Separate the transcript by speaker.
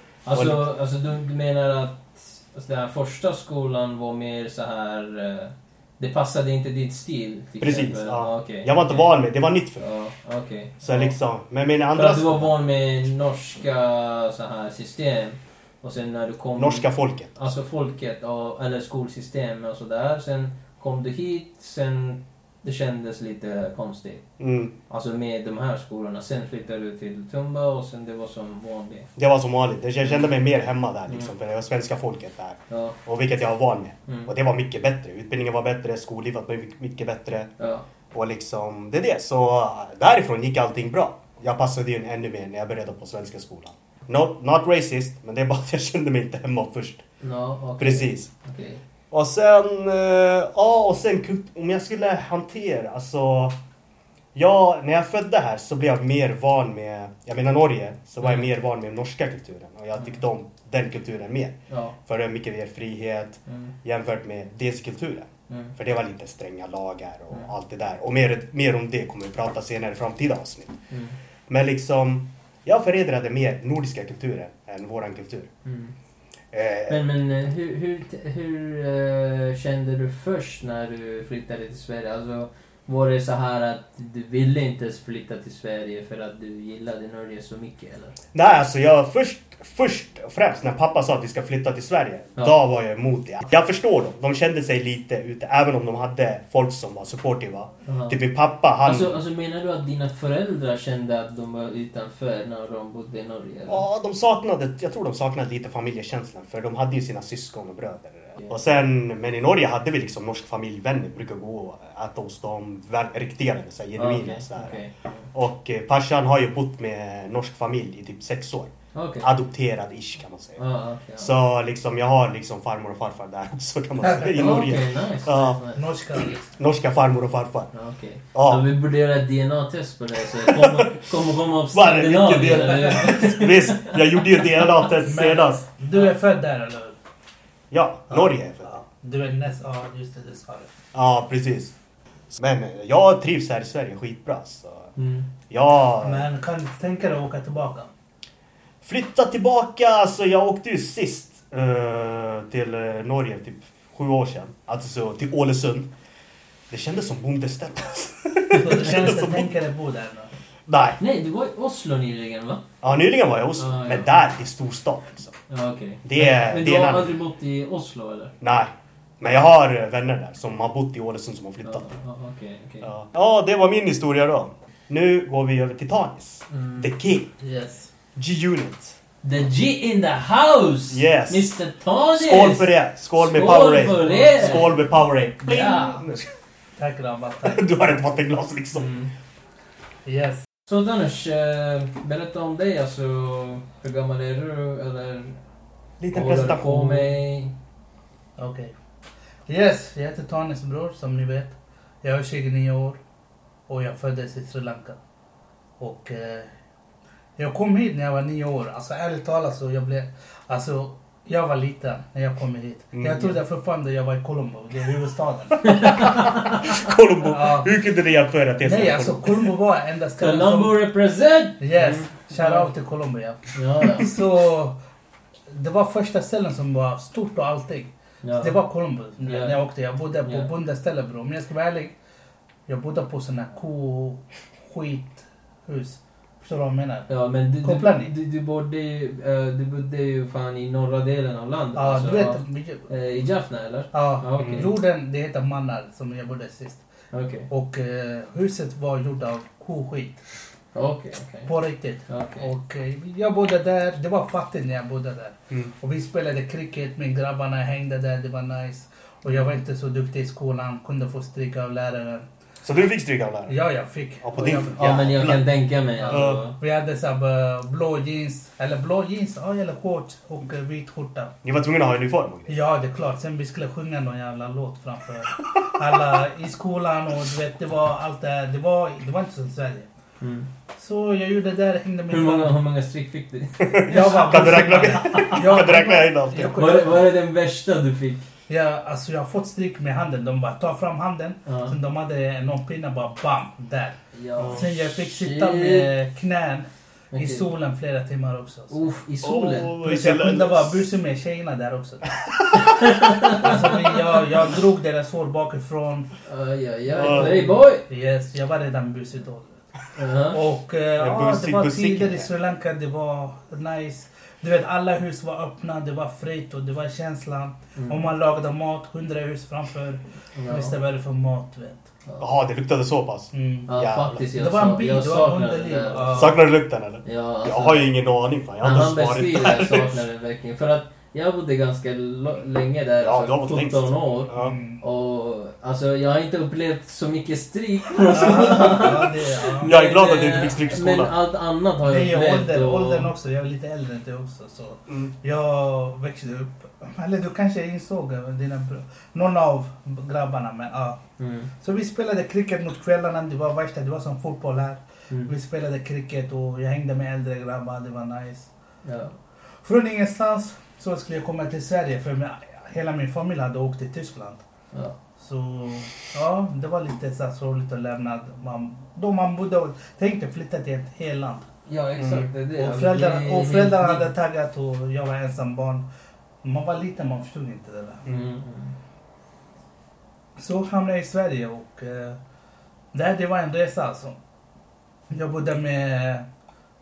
Speaker 1: Alltså, alltså du du menar att alltså, den här första skolan var mer så här... eh, Det passade inte din stil? till
Speaker 2: Precis.
Speaker 1: exempel? Ah,
Speaker 2: Ja.
Speaker 1: okej.
Speaker 2: Jag var inte
Speaker 1: Okej.
Speaker 2: van med det. var nytt för mig.
Speaker 1: Ja, okej.
Speaker 2: Så
Speaker 1: Ja.
Speaker 2: liksom, men mina
Speaker 1: För
Speaker 2: andra...
Speaker 1: att du var van med norska så här system. Och sen när du kom...
Speaker 2: Norska folket.
Speaker 1: Alltså folket, och, eller skolsystem och sådär. Sen kom du hit, sen det kändes lite konstigt.
Speaker 2: Mm.
Speaker 1: Alltså med de här skolorna. Sen flyttade du till Tumba och sen det var som vanligt.
Speaker 2: Det var som vanligt. Jag kände
Speaker 1: Mm.
Speaker 2: mig mer hemma där liksom. För det var svenska folket där.
Speaker 1: Ja,
Speaker 2: Och vilket jag var van med.
Speaker 1: Mm.
Speaker 2: Och det var mycket bättre. Utbildningen var bättre, skollivet var mycket- mycket bättre.
Speaker 1: ja,
Speaker 2: Och liksom, det är det. Så äh, därifrån gick allting bra. Jag passade in ännu mer när jag började på svenska skolan. Not, not racist, men det är bara att jag kände mig inte hemma först.
Speaker 1: no, okej.
Speaker 2: Precis.
Speaker 1: Okej.
Speaker 2: Och sen, eh, ja och sen kult- om jag skulle hantera, alltså. Ja, när jag födde här så blev jag mer van med, jag menar Norge, så var jag mer van med norska kulturen. Och jag tyckte om den kulturen mer.
Speaker 1: Ja.
Speaker 2: För det är mycket mer frihet
Speaker 1: Mm,
Speaker 2: jämfört med DC-kulturen.
Speaker 1: mm,
Speaker 2: För det var lite stränga lagar och allt det där. Och mer, mer om det kommer vi prata senare i framtida avsnitt.
Speaker 1: mm,
Speaker 2: Men liksom, jag föredrade mer nordiska kulturen än våran kultur.
Speaker 1: mm.
Speaker 2: Eh,
Speaker 1: Men, men eh, hur, hur, hur eh, kände du först när du flyttade till Sverige? Alltså, var det så här att du ville inte ens flytta till Sverige för att du gillade Norge så mycket eller?
Speaker 2: Nej, alltså jag först, först och främst när pappa sa att vi ska flytta till Sverige,
Speaker 1: Ja.
Speaker 2: då var jag emot det. Jag förstår dem. De kände sig lite ute, även om de hade folk som var supportiva.
Speaker 1: Aha.
Speaker 2: Typ min pappa, han...
Speaker 1: Alltså, alltså menar du att dina föräldrar kände att de var utanför när de bodde i Norge? eller?
Speaker 2: Ja, de saknade, jag tror de saknade lite familjekänslan för de hade ju sina syskon och bröder. Och sen, men i Norge hade vi liksom norsk familj, vänner brukar gå och äta hos dem, ver- riktiga vänner, så här,
Speaker 1: Ja,
Speaker 2: genuina.
Speaker 1: okej,
Speaker 2: Så här.
Speaker 1: okej.
Speaker 2: Och eh, farsan har ju bott med norsk familj i typ sex år.
Speaker 1: Okej.
Speaker 2: Adopterad-ish kan man säga.
Speaker 1: Ja, okej, ja.
Speaker 2: Så liksom, jag har liksom farmor och farfar där också kan man säga i
Speaker 1: Ja,
Speaker 2: Norge.
Speaker 1: Okej, nice.
Speaker 2: Ja.
Speaker 1: nice, nice.
Speaker 3: Norska.
Speaker 2: Norska farmor och farfar.
Speaker 1: Ja, okej.
Speaker 2: Ja.
Speaker 1: Så vi borde göra ett DNA-test på det så jag kommer, kommer komma upp
Speaker 2: Vad är det, vilken
Speaker 1: skandinavier.
Speaker 2: del?
Speaker 1: eller hur?
Speaker 2: Visst, jag gjorde ju DNA-test
Speaker 3: Men-
Speaker 2: senast.
Speaker 3: Du är född där eller hur?
Speaker 2: Ja, Norge.
Speaker 3: Ja. Du är näst... Ja, just det, det sa du.
Speaker 2: Ja, precis. Men eh, jag trivs här i Sverige skitbra. Så
Speaker 1: Mm.
Speaker 2: jag
Speaker 3: Men kan du tänka dig att åka tillbaka?
Speaker 2: flytta tillbaka. Alltså, jag åkte ju sist eh, till eh, Norge typ sju år sedan. Alltså till Ålesund. Det kändes som bondeställe.
Speaker 3: Så du kan inte tänka dig bo där nu?
Speaker 2: Nej,
Speaker 1: Nej, du var i Oslo nyligen va?
Speaker 2: ja, nyligen var jag i Oslo.
Speaker 1: Ja, ja.
Speaker 2: Men där, det är storstad. Liksom.
Speaker 1: Ja, okej.
Speaker 2: Det är...
Speaker 1: Men
Speaker 2: det
Speaker 1: du
Speaker 2: är
Speaker 1: har
Speaker 2: en annan-
Speaker 1: aldrig bott i Oslo eller?
Speaker 2: Nej. Men jag har eh, vänner där som har bott i Ålesund som har
Speaker 1: Ja,
Speaker 2: flyttat.
Speaker 1: ja, okej, okej.
Speaker 2: Ja. ja, det var min historia då. Nu går vi över till Tanis.
Speaker 1: Mm.
Speaker 2: The King.
Speaker 3: Yes.
Speaker 2: G-Unit.
Speaker 1: The G in the house!
Speaker 2: Yes.
Speaker 1: Mr Tonis!
Speaker 2: Skål för det! Skål med
Speaker 1: Skål för
Speaker 2: Powerade!
Speaker 1: det!
Speaker 2: Skål med Powerade! Bling!
Speaker 1: Ja.
Speaker 3: Tack grabbar, tack.
Speaker 2: Du har ett vattenglas liksom.
Speaker 1: Mm.
Speaker 3: Yes.
Speaker 1: Så Danush, eh, berätta om dig alltså. Hur gammal är du? Eller
Speaker 2: Liten
Speaker 1: vad håller du på
Speaker 2: presentation.
Speaker 1: med?
Speaker 3: Okej. Yes, jag heter Tanis bror som ni vet. Jag är 29 år och jag föddes i Sri Lanka. Och eh, jag kom hit när jag var 9 år. Alltså ärligt talat så jag blev... Alltså jag var liten när jag kom hit.
Speaker 2: Mm.
Speaker 3: Jag trodde fortfarande jag var i Colombo, det är huvudstaden.
Speaker 2: Colombo.
Speaker 3: Ja.
Speaker 2: Hur kunde ni jämföra det
Speaker 3: Nej
Speaker 2: som
Speaker 3: alltså
Speaker 2: Colombo?
Speaker 3: Colombo var enda stället
Speaker 1: Colombo represent!
Speaker 2: Mm.
Speaker 3: Yes, shoutout till Colombo ja.
Speaker 1: Ja, ja.
Speaker 3: Så det var första ställen som var stort och allting.
Speaker 1: ja.
Speaker 3: Det var Colombo
Speaker 1: Ja.
Speaker 3: när jag åkte. Jag bodde på
Speaker 1: Ja.
Speaker 3: bondeställe bror. Om jag ska vara ärlig. Jag bodde på såna ko skithus. Förstår du vad jag menar?
Speaker 1: Ja, men du,
Speaker 3: Kopplar
Speaker 1: du,
Speaker 3: ni?
Speaker 1: du, du, bodde ju, eh, du bodde ju fan i norra delen av landet. alltså,
Speaker 3: Ja, du vet.
Speaker 1: ja. Eh, I Jaffna eller?
Speaker 3: Ja, Mm.
Speaker 1: Ja, okej.
Speaker 3: jorden det heter Mannar som jag bodde sist.
Speaker 1: Okej.
Speaker 3: Och eh, huset var gjort av koskit.
Speaker 1: Okej, okej.
Speaker 3: På riktigt.
Speaker 1: Okej.
Speaker 3: Och eh, jag bodde där. Det var fattigt när jag bodde där.
Speaker 2: Mm.
Speaker 3: Och vi spelade cricket med grabbarna, hängde där, det var nice. Och jag var inte så duktig i skolan, kunde få stryk av läraren.
Speaker 2: Så du fick stryka av läraren?
Speaker 3: Ja, jag fick.
Speaker 2: Ja, på din...
Speaker 1: Ja, men jag kan tänka mig.
Speaker 2: Ja.
Speaker 1: Alltså.
Speaker 3: Vi hade så här, eh, blå jeans, eller blå jeans, ja, eller shorts och eh, vit skjorta.
Speaker 2: Ni var tvungna att ha uniform och grejer.
Speaker 3: Ja, det är klart. Sen vi skulle sjunga någon jävla låt framför alla i skolan och du vet, det var allt det här. Det var, det var inte som Sverige.
Speaker 1: Mm.
Speaker 3: Så jag gjorde det där, hängde med
Speaker 1: Hur många, hur många stryk fick du?
Speaker 3: Jag var
Speaker 2: Kan du räkna med?
Speaker 3: Jag-
Speaker 2: Kan du räkna med hela allting?
Speaker 1: Var det, var det den värsta du fick?
Speaker 3: Ja, alltså jag har fått stryk med handen. De bara tar fram handen.
Speaker 1: Ja.
Speaker 3: Sen de hade någon pinne bara bam, där.
Speaker 1: Ja.
Speaker 3: Sen jag fick
Speaker 1: shit.
Speaker 3: sitta med knän i
Speaker 1: Okej.
Speaker 3: solen flera timmar också. Så.
Speaker 1: Uff, i solen?
Speaker 2: Åh,
Speaker 3: Plus jag kunde vara busig med tjejerna där också. alltså, vi- jag, jag drog deras hår bakifrån.
Speaker 1: Aj, aj,
Speaker 2: Ja.
Speaker 1: aj. Playboy!
Speaker 3: Yes, jag var redan busig då.
Speaker 1: Aha.
Speaker 3: Och eh,
Speaker 2: Men
Speaker 3: ja,
Speaker 2: busig-
Speaker 3: det var
Speaker 2: busig
Speaker 3: tider
Speaker 2: kille.
Speaker 3: i Sri Lanka, det var nice. Du vet, alla hus var öppna, det var fritt och det var känslan.
Speaker 1: Mm.
Speaker 3: Om man lagade mat, hundra hus framför. Visst
Speaker 1: Ja.
Speaker 3: vad det är för mat, du vet.
Speaker 2: Jaha, det luktade så pass.
Speaker 3: Mm.
Speaker 1: Ja,
Speaker 2: Jävlar.
Speaker 1: faktiskt. Jag,
Speaker 3: Det var en
Speaker 1: sa-
Speaker 3: bil,
Speaker 1: jag
Speaker 3: det var
Speaker 1: saknade
Speaker 3: underliv.
Speaker 1: det. där.
Speaker 3: Ja.
Speaker 2: Saknar du lukten eller?
Speaker 1: Ja, alltså,
Speaker 2: Jag har ju ingen aning fan. Jag har
Speaker 1: När
Speaker 2: inte ens
Speaker 1: han
Speaker 2: varit
Speaker 1: beskriver det
Speaker 2: där.
Speaker 1: saknar den verkligen. För att jag bodde ganska lo- länge
Speaker 2: Ja,
Speaker 1: där,
Speaker 2: du har
Speaker 1: alltså
Speaker 2: varit längst.
Speaker 1: 17 år.
Speaker 2: Ja.
Speaker 3: Mm.
Speaker 1: Och alltså jag har inte upplevt så mycket stryk. från skolan.
Speaker 3: Ja, det, ja.
Speaker 2: Jag är glad att du inte fick stryk i
Speaker 1: Men
Speaker 2: skolan.
Speaker 1: allt annat har
Speaker 3: Det är
Speaker 1: jag
Speaker 3: ju
Speaker 1: upplevt.
Speaker 3: åldern,
Speaker 1: och-
Speaker 3: åldern också. Jag är lite äldre än du också. Så
Speaker 2: Mm.
Speaker 3: jag växte upp. Eller du kanske insåg eh, dina br- någon av grabbarna. Men, ja.
Speaker 1: Mm,
Speaker 3: Så vi spelade cricket mot kvällarna. Det var värsta, det var som fotboll här.
Speaker 1: mm,
Speaker 3: Vi spelade cricket och jag hängde med äldre grabbar. Det var nice.
Speaker 1: ja.
Speaker 3: Från ingenstans så skulle jag komma till Sverige. För min- hela min familj hade åkt till Tyskland.
Speaker 1: Ja.
Speaker 3: Så ja, det var lite så här sorgligt att lämna. Man, då man bodde, tänkte flytta till ett helt land.
Speaker 1: ja, exakt. Det Mm, är det.
Speaker 3: Mm. Och föräldrarna,
Speaker 1: Det är
Speaker 3: och föräldrarna
Speaker 1: helt
Speaker 3: hade taggat och jag var ensam barn. Man var liten, man förstod inte det där.
Speaker 1: Mm.
Speaker 3: Så hamnade jag i Sverige och eh, det här det var en resa alltså. Jag bodde med